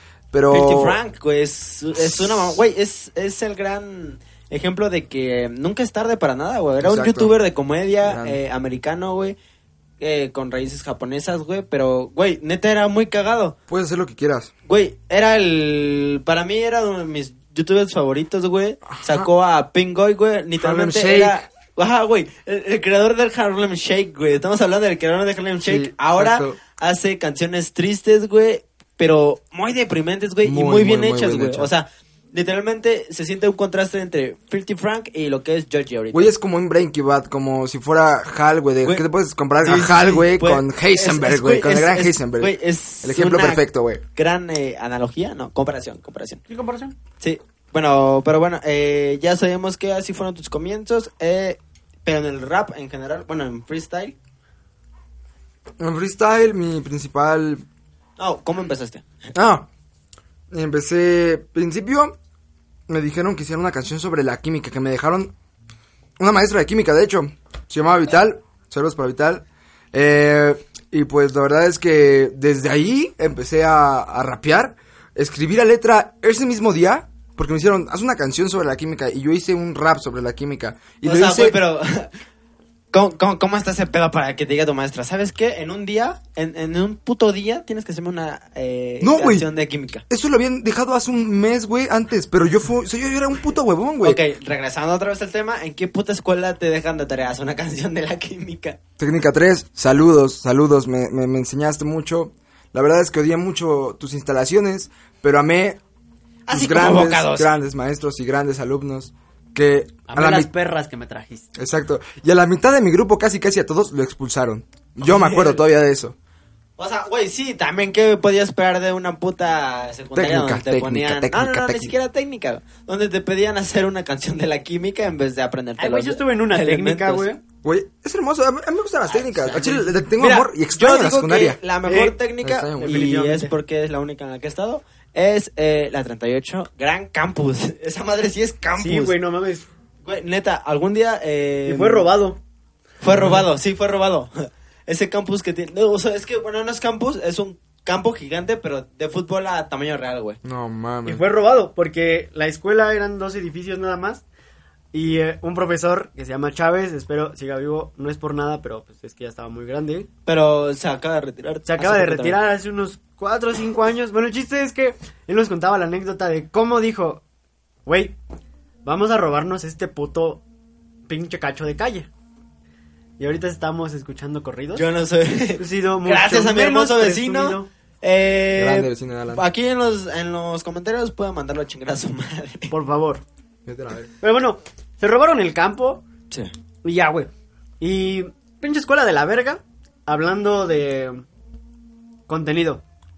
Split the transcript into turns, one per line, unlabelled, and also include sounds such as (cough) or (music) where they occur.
Pero.
50 Frank, güey, es, es una mamá. Güey, es, es el gran ejemplo de que nunca es tarde para nada, güey. Era un
Exacto.
youtuber de comedia
Grande.
eh, americano, güey. eh, con raíces japonesas, güey. Pero, güey, neta era muy cagado.
Puedes hacer lo que quieras.
Güey, era el. Para mí era uno de mis youtubers favoritos, güey. Sacó a Pingoy, güey. Literalmente
Harlem Shake.
era. Ajá, güey. El, el creador del Harlem Shake, güey. Estamos hablando del creador del Harlem Shake.
Sí,
Ahora
exacto.
hace canciones tristes, güey. Pero muy deprimentes, güey.
Muy,
y muy bien
muy, muy
hechas,
bien
güey.
hechas.
O sea, literalmente se siente un contraste entre Filthy Frank y lo que es Georgie ahorita.
Güey, es como un Breaking Bad, como si fuera Hal, güey. de-
Güey.
¿Qué te puedes comprar
Sí,
a
sí,
Hal,
sí,
güey,
pues,
con
es- es,
Heisenberg, güey? Con el gran
es-
Heisenberg.
güey, es
el ejemplo
una
perfecto, güey.
Gran eh, analogía, no, comparación, comparación.
¿Qué comparación?
Sí, bueno, pero bueno, eh, ya sabemos que así fueron tus comienzos, eh, pero en el rap en general, bueno, en freestyle,
En freestyle, mi principal
no, ¿cómo empezaste?
Ah, empecé. Principio, me dijeron que hiciera una canción sobre la química, que me dejaron una maestra de química, de hecho. Se llamaba Vital, saludos para Vital. Eh, y pues la verdad es que desde ahí empecé a, a rapear. Escribí la letra ese mismo día, porque me hicieron, haz una canción sobre la química. Y yo hice un rap sobre la química. Y
o
lo
sea,
hice-
güey, pero (laughs) ¿cómo, cómo, cómo está ese pedo para que te diga tu maestra? ¿Sabes qué? En un día, en, en un puto día, tienes que hacerme una eh,
No, güey.
canción de química.
Eso lo habían dejado hace un mes, güey, antes. Pero yo, fui, o sea, yo era un puto huevón, güey.
Ok, regresando otra vez al tema, ¿en qué puta escuela te dejan de tareas una (laughs) canción de la química?
Técnica 3, saludos, saludos, me, me- me enseñaste mucho. La verdad es que odié mucho tus instalaciones, pero amé tus
Así Ah, como
grandes,
bocados.
grandes maestros y grandes alumnos que
A
a la
las
mi-
perras que me trajiste.
exacto, y a la mitad de mi grupo casi casi a todos lo expulsaron. Yo me acuerdo todavía de eso.
O sea, güey, sí, también que podía esperar de una puta secundaria
Técnica,
donde te
técnica,
ponían.
técnica,
no, no, no, ni
técnica.
siquiera técnica. Donde te pedían hacer una canción de la química en vez de aprenderte
Ay, güey,
los
yo estuve en una técnica,
elementos.
güey.
Güey, es hermoso, a mí, a mí me gustan las técnicas. Al chile le tengo
Ah, Mira,
amor y extraño
yo
la
digo
secundaria.
que la mejor
Eh,
técnica,
extraño, güey.
y es
Definitivamente.
porque es la única en la que he estado, es eh, la 38 Gran Campus. (laughs) Esa madre sí es campus.
Pues,
Sí, güey, no mames.
Güey, neta, algún día... eh,
Y
em,
fue robado.
Fue robado, sí, fue robado. (laughs) Ese campus que tiene... No, o sea, es que, bueno, no es campus, es un campo gigante, pero de fútbol a tamaño real, güey.
No
Y
mames.
fue robado porque la escuela eran dos edificios nada más. Y eh, un profesor que se llama Chávez, espero siga vivo, no es por nada, pero pues es que ya estaba muy grande.
Pero se acaba de retirar.
Se acaba de
hace poco
retirar hace unos 4 o 5 años. Bueno, el chiste es que él nos contaba la anécdota de cómo dijo, güey, vamos a robarnos este puto pinche cacho de calle. Y ahorita estamos escuchando
también.
corridos.
Yo no
(laughs)
sé.
He sido Pues mucho
Gracias a mi
menos
hermoso vecino.
presumido.
Eh,
Grande vecino de Alan.
Aquí en los, en los comentarios pueden mandarlo a chingar a su madre.
Por favor.
Vete a la verga.
Pero bueno, se robaron el campo
Sí.
y ya, güey. Y pinche escuela de la verga, hablando de contenido,